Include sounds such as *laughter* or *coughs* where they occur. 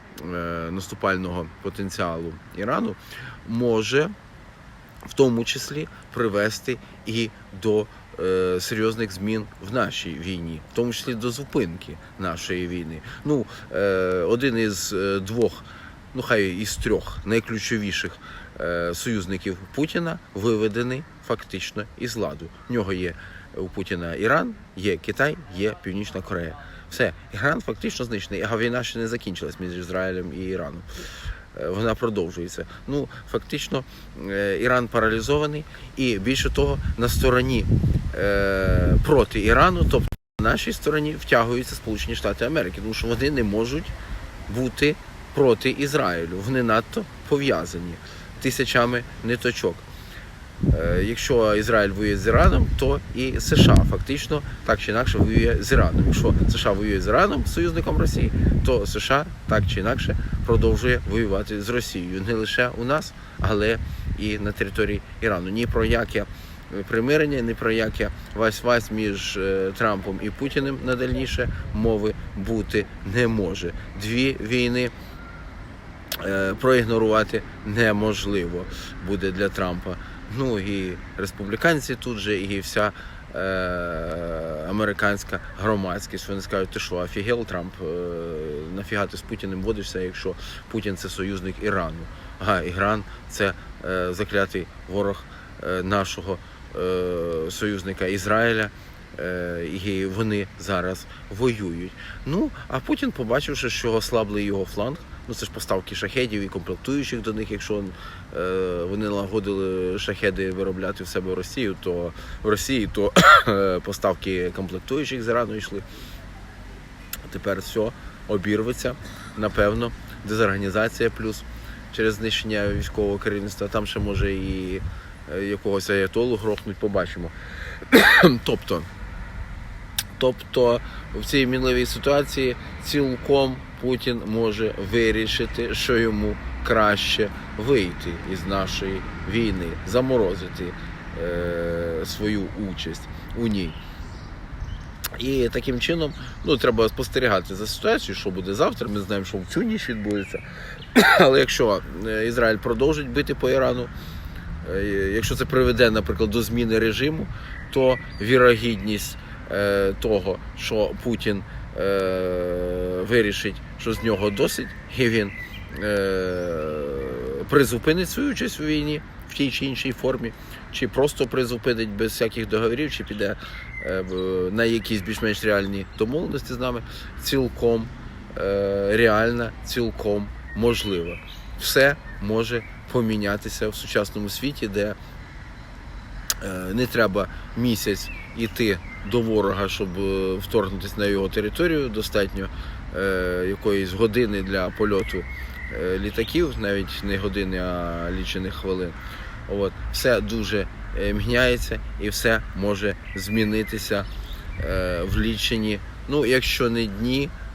е, наступального потенціалу Ірану, може в тому числі привести і до е, серйозних змін в нашій війні, в тому числі до зупинки нашої війни. Ну, е, один із е, двох, ну хай із трьох найключовіших союзників Путіна виведений фактично із ладу. В нього є у Путіна Іран, є Китай, є Північна Корея. Все, Іран фактично знищений, а війна ще не закінчилась між Ізраїлем і Іраном. Вона продовжується. Ну фактично, Іран паралізований, і більше того, на стороні проти Ірану, тобто на нашій стороні, втягуються Сполучені Штати Америки, тому що вони не можуть бути проти Ізраїлю. Вони надто пов'язані тисячами ниточок. Е, Якщо Ізраїль воює з Іраном, то і США фактично так чи інакше воює з Іраном. Якщо США воює з Іраном, союзником Росії, то США так чи інакше продовжує воювати з Росією не лише у нас, але і на території Ірану. Ні про яке примирення, ні про яке вась-вась між е, Трампом і Путіним надальніше мови бути не може. Дві війни е, проігнорувати неможливо буде для Трампа. Ну і республіканці тут же, і вся е, американська громадськість. Вони скажуть, ти що, офігел Трамп, е, нафіга ти з Путіним водишся, якщо Путін це союзник Ірану. Ага, Іран це заклятий ворог нашого союзника Ізраїля. Е, І вони зараз воюють. Ну а Путін, побачивши, що ослабли його фланг, ну це ж поставки шахедів і комплектуючих до них. Якщо е, вони налагодили шахеди виробляти в себе в Росію, то в Росії то е, *coughs* поставки комплектуючих з Ірану йшли. Тепер все обірветься, напевно, дезорганізація плюс через знищення військового керівництва. Там ще може і е, якогось аятолу грохнуть, побачимо. *coughs* тобто, тобто в цій мінливій ситуації цілком Путін може вирішити, що йому краще вийти із нашої війни, заморозити е, свою участь у ній. І таким чином ну, треба спостерігати за ситуацією, що буде завтра. Ми знаємо, що в цю ніч відбудеться. *coughs* Але якщо е, Ізраїль продовжить бити по Ірану, якщо це приведе, наприклад, до зміни режиму, то вірогідність е, того, що Путін е, вирішить, що з нього досить, і він е, призупинить свою участь у війні в тій чи іншій формі, чи просто призупинить без всяких договорів, чи піде е, на якісь більш-менш реальні домовленості з нами, цілком е, реальна, цілком можлива. Все може помінятися в сучасному світі, де е, не треба місяць іти до ворога, щоб е, вторгнутися на його територію. Достатньо е, якоїсь години для польоту літаків, навіть не години, а лічених хвилин. От все дуже міняється і все може змінитися в лічені. Ну, якщо не дні,